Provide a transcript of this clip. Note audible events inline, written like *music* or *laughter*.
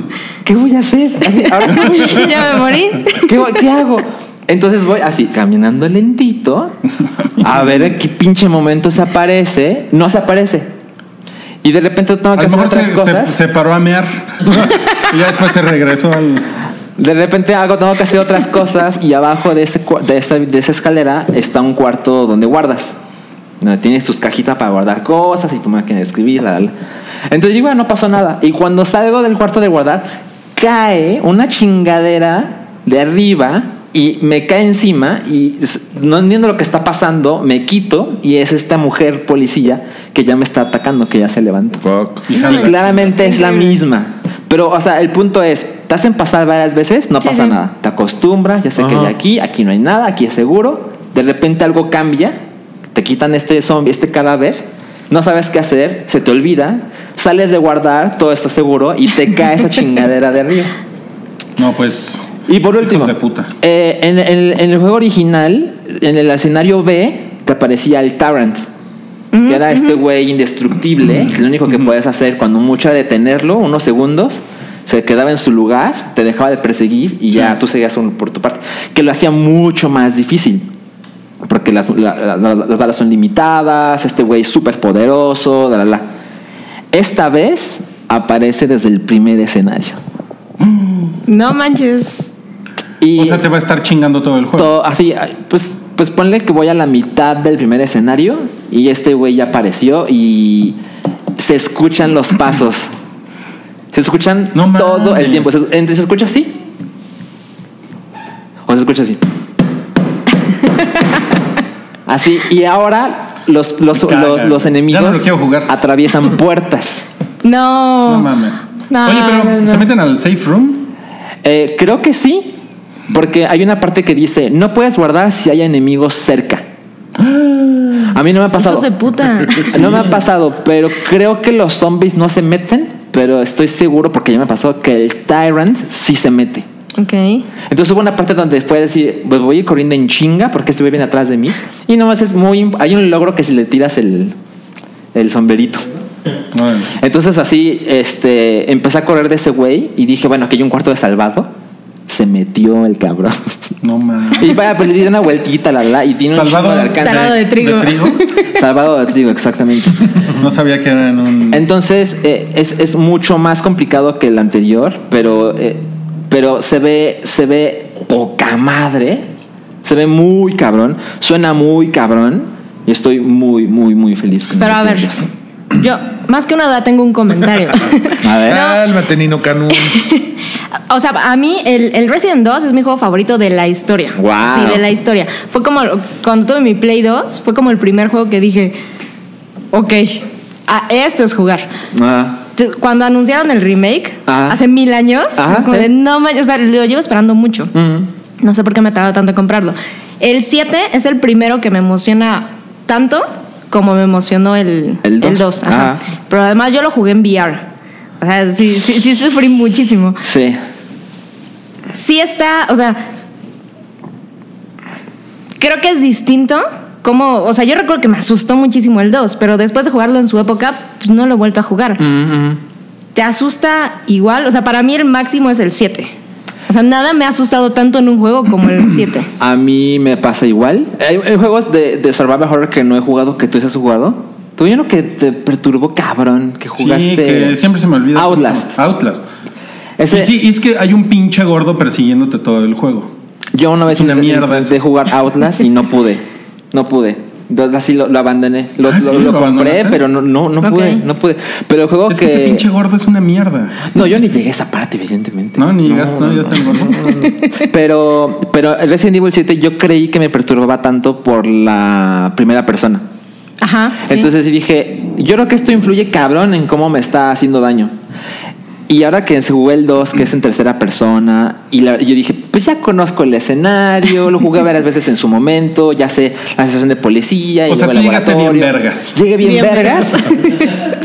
¿Qué voy a hacer? Así, ahora, ¿qué *laughs* voy a *laughs* hacer? ya me morí. ¿Qué, voy- qué hago? Entonces voy así, caminando lentito, a ver qué pinche momento se aparece. No se aparece. Y de repente tengo a que lo hacer mejor otras se, se- cosas. se paró a *laughs* mear. *laughs* y ya después se regresó al. De repente hago, tengo que hacer otras cosas. Y abajo de, ese, cua- de, esa, de esa escalera está un cuarto donde guardas. Donde tienes tus cajitas para guardar cosas y tu máquina de escribir. la, la, la. Entonces digo, "Ah, no pasó nada. Y cuando salgo del cuarto de guardar, cae una chingadera de arriba y me cae encima y s- no entiendo lo que está pasando, me quito y es esta mujer policía que ya me está atacando, que ya se levanta. Fuck. y Y jala. claramente es la misma. Pero, o sea, el punto es, te hacen pasar varias veces, no Sí, pasa sí. nada. Te acostumbras, ya sé que Ajá. hay aquí, aquí no hay nada, aquí es seguro. De repente algo cambia, te quitan este zombie, este cadáver, no sabes qué hacer, se te olvida, sales de guardar, todo está seguro y te *laughs* cae esa chingadera de arriba. No, pues. Y por último, Hijos de puta. eh, en, en- en el juego original, en el escenario B, te aparecía el Tarrant. Que era este güey indestructible. que Lo único que podías hacer cuando mucho era detenerlo, unos segundos, se quedaba en su lugar, te dejaba de perseguir y ya tú seguías un- por tu parte. Que lo hacía mucho más difícil. Porque las, la- la- la- las balas son limitadas, este güey es súper poderoso, la, la, la. Esta vez aparece desde el primer escenario. No manches. Y o sea, te va a estar chingando todo el juego. todo- así, pues, pues ponle que voy a la mitad del primer escenario y este güey ya apareció y se escuchan los pasos. Se escuchan No mames. todo el tiempo. Se, entre- se escucha así. O se *laughs* escucha así. así. Y ahora los, los, Me caga. los- los Ya no enemigos lo quiero jugar. atraviesan puertas. No. No mames. No, Oye, pero no, no. ¿se meten al safe room? Eh, creo que sí, porque hay una parte que dice, no puedes guardar si hay enemigos cerca. A mí no me ha pasado. Hijos de puta. No me ha pasado, pero creo que los zombies no se meten, pero estoy seguro porque ya me ha pasado que el Tyrant sí se mete. ok. Entonces hubo una parte donde fue decir, pues voy a ir corriendo en chinga porque este güey viene atrás de mí. Y nomás es muy... Hay un logro que si le tiras el, el sombrerito. Bueno. Entonces así, este, empecé a correr de ese güey y dije, bueno, aquí hay un cuarto de salvado. Se metió el cabrón. *laughs* No mames. Y vaya, pues le di una vueltita, la la, y tiene un Salvado chingo de alcance. Salvado de trigo. *laughs* Salvado de *laughs* trigo, exactamente. No sabía que era en un. Entonces, eh, es, es mucho más complicado que el anterior, pero, eh, pero se ve, se ve poca madre. Se ve muy cabrón. Suena muy cabrón. Y estoy muy, muy, muy feliz con Pero a estos ver, juegos. yo más que una duda tengo un comentario. A ver. Cálmate, Nino *laughs* Canún. o sea, a mí el, el Resident 2 es mi juego favorito de la historia. Guau. Sí, de la historia. Fue como, cuando tuve mi Play 2, fue como el primer juego que dije, ok, a esto es jugar. Ah. Tú- Cuando anunciaron el remake, Ajá. hace mil años, Ajá, como sí. de, no manches, o sea, lo llevo esperando mucho. Mm. No sé por qué me tardó tanto en comprarlo. El 7 es el primero que me emociona tanto como me emocionó el El 2. dos. ajá. Ah. Pero además yo lo jugué en VR. O sea, sí, sí, sí sufrí muchísimo. Sí. Sí está, o sea, creo que es distinto. Como, o sea, yo recuerdo que me asustó muchísimo el 2, pero después de jugarlo en su época, pues no lo he vuelto a jugar. Mm. ¿Te asusta igual? O sea, para mí el máximo es el 7. O sea, nada me ha asustado tanto en un juego como el 7. *clears throat* A mí me pasa igual. Hay, hay juegos de, de Survival Horror que no he jugado, que tú sí has jugado. Tuve uno que te perturbó, cabrón, que jugaste. Sí, que siempre se me olvida. Outlast. Outlast. Ese- Y sí, y es que hay un pinche gordo persiguiéndote todo el juego. Yo una vez Es una intenté- mierda intenté eso. jugar Outlast y no pude. No pude. Entonces, así lo, lo abandoné. Lo, Ah, lo- sí, lo lo compré, abandonaste. pero no, no, no Ok. pude. No pude. Pero el juego Es que... ese pinche gordo es una mierda. No, yo ni llegué a esa parte, evidentemente. No, ni llegas, no, ya está el gordo. Pero, pero el Resident Evil 7 yo creí que me perturbaba tanto por la primera persona. Ajá. sí. Entonces sí dije, yo creo que esto influye cabrón en cómo me está haciendo daño. Y ahora que jugué el 2, que es en tercera persona, y la- yo dije, pues ya conozco el escenario, lo jugué varias veces en su momento, ya sé la sensación de policía. Y O sea, luego el tú llegaste bien laboratorio. vergas. Llegué bien, Bien vergas.